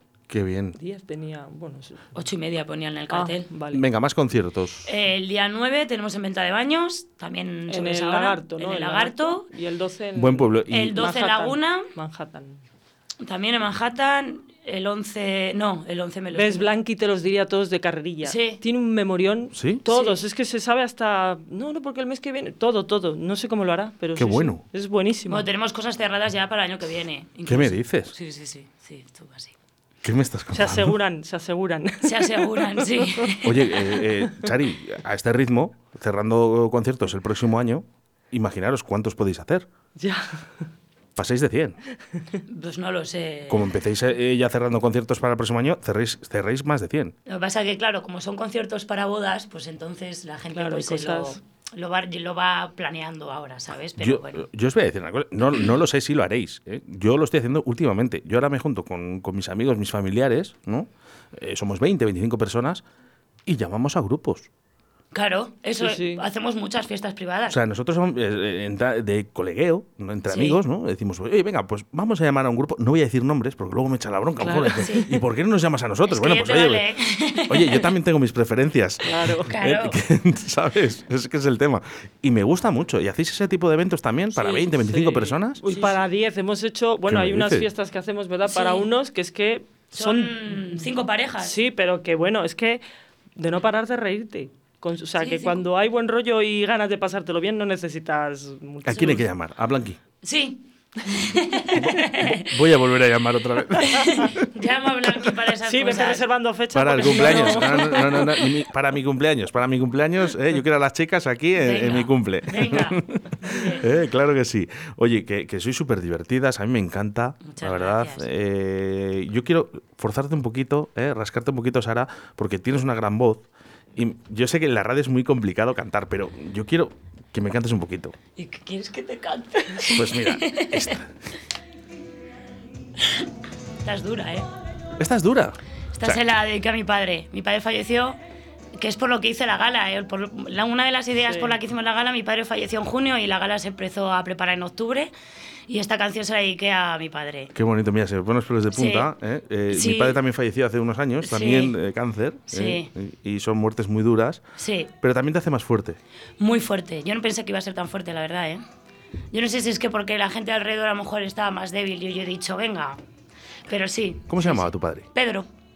Qué bien. 10 tenía, bueno, sí. 8 y media ponían en el Ah, cartel. vale. Venga, más conciertos. El día 9 tenemos en venta de baños, también En sobre el esa hora, lagarto, ¿no? En el lagarto. Y el 12 en Buen pueblo. Y El 12 Manhattan. Laguna, Manhattan. también en Manhattan. El 11, no, el 11 me lo ¿Ves? Blanqui te los diría todos de carrerilla. Sí. Tiene un memorión. ¿Sí? Todos. Es que se sabe hasta... No, no, porque el mes que viene... Todo, todo. No sé cómo lo hará, pero Qué sí, sí. bueno. Es buenísimo. Bueno, tenemos cosas cerradas ya para el año que viene. ¿Qué incluso. me dices? Sí, sí, sí, sí, tú así. ¿Qué me estás contando? Se aseguran, se aseguran. Se aseguran, sí. Oye, eh, eh, Chari, a este ritmo, cerrando conciertos el próximo año, imaginaros cuántos podéis hacer. ya. Paséis de 100. Pues no lo sé. Como empecéis eh, ya cerrando conciertos para el próximo año, cerréis, cerréis más de 100. Lo que pasa es que, claro, como son conciertos para bodas, pues entonces la gente Claro, pues, hay se lo- cosas. lo, va, lo va planeando ahora, ¿sabes? Pero Yo, eh, bueno. yo os voy a decir una cosa, no, no lo sé si lo haréis. ¿eh? Yo lo estoy haciendo últimamente. Yo ahora me junto con, con mis amigos, mis familiares, ¿no? Eh, somos 20, 25 personas y llamamos a grupos. Claro, eso Sí, sí. hacemos muchas fiestas privadas. O sea, nosotros somos, eh, eh, entra- de colegueo, ¿no? entre Sí. amigos, ¿no? Decimos, oye, venga, pues vamos a llamar a un grupo. No voy a decir nombres porque luego me echa la bronca. Claro. joder, ¿Y por qué no nos llamas a nosotros? Es que ya bueno, pues te oye, vale, ¿eh? oye, yo también tengo mis preferencias. Claro. Claro. Eh, que- ¿Sabes? Es que es el tema. Y me gusta mucho. ¿Y hacéis ese tipo de eventos también para Sí, 20, 25 sí. personas? Uy, para 10 hemos hecho... Bueno, me hay unas dices? fiestas que hacemos, ¿verdad? Para Sí. unos que es que son... Son cinco parejas. Sí, pero que bueno, es que de no parar de reírte. Con- o sea, Sí, que sí. cuando hay buen rollo y ganas de pasártelo bien, no necesitas mucho. ¿A quién hay que llamar? A Blanqui. Sí, Voy a volver a llamar otra vez. llama a Blanqui para esas Sí, vete cosas. reservando fecha. Para el porque si no, cumpleaños. No, no- no, no, no, no. Y mi- Para mi cumpleaños. Para mi cumpleaños. eh, yo quiero a las chicas aquí en, en Venga, mi cumple. Venga. Eh, claro que sí. Oye, que, que sois súper divertidas, a mí me encanta, Muchas la verdad. gracias. Eh, yo quiero forzarte un poquito, eh, rascarte un poquito, Sara, porque tienes una gran voz. Y yo sé que en la radio es muy complicado cantar, pero yo quiero que me cantes un poquito. ¿Y qué quieres que te cante? Pues mira, esta, Estás dura, ¿eh? esta es dura. Esta O sea, se la dediqué a mi padre. Mi padre falleció, que es por lo que hice la gala. ¿eh? Por lo- la- una de las ideas Sí. por la que hicimos la gala, mi padre falleció en junio y la gala se empezó a preparar en octubre. Y esta canción se la dediqué a mi padre. Qué bonito, mira, se me ponen los pelos de Sí. punta. ¿eh? Eh, Sí. Mi padre también falleció hace unos años, Sí. también eh, cáncer, Sí. ¿eh? y y son muertes muy duras, Sí, pero también te hace más fuerte. muy fuerte. Yo no pensé que iba a ser tan fuerte, la verdad, ¿eh? Yo no sé si es que porque la gente alrededor a lo mejor estaba más débil y yo he dicho, venga. Pero sí. ¿Cómo se llamaba tu padre? Pedro.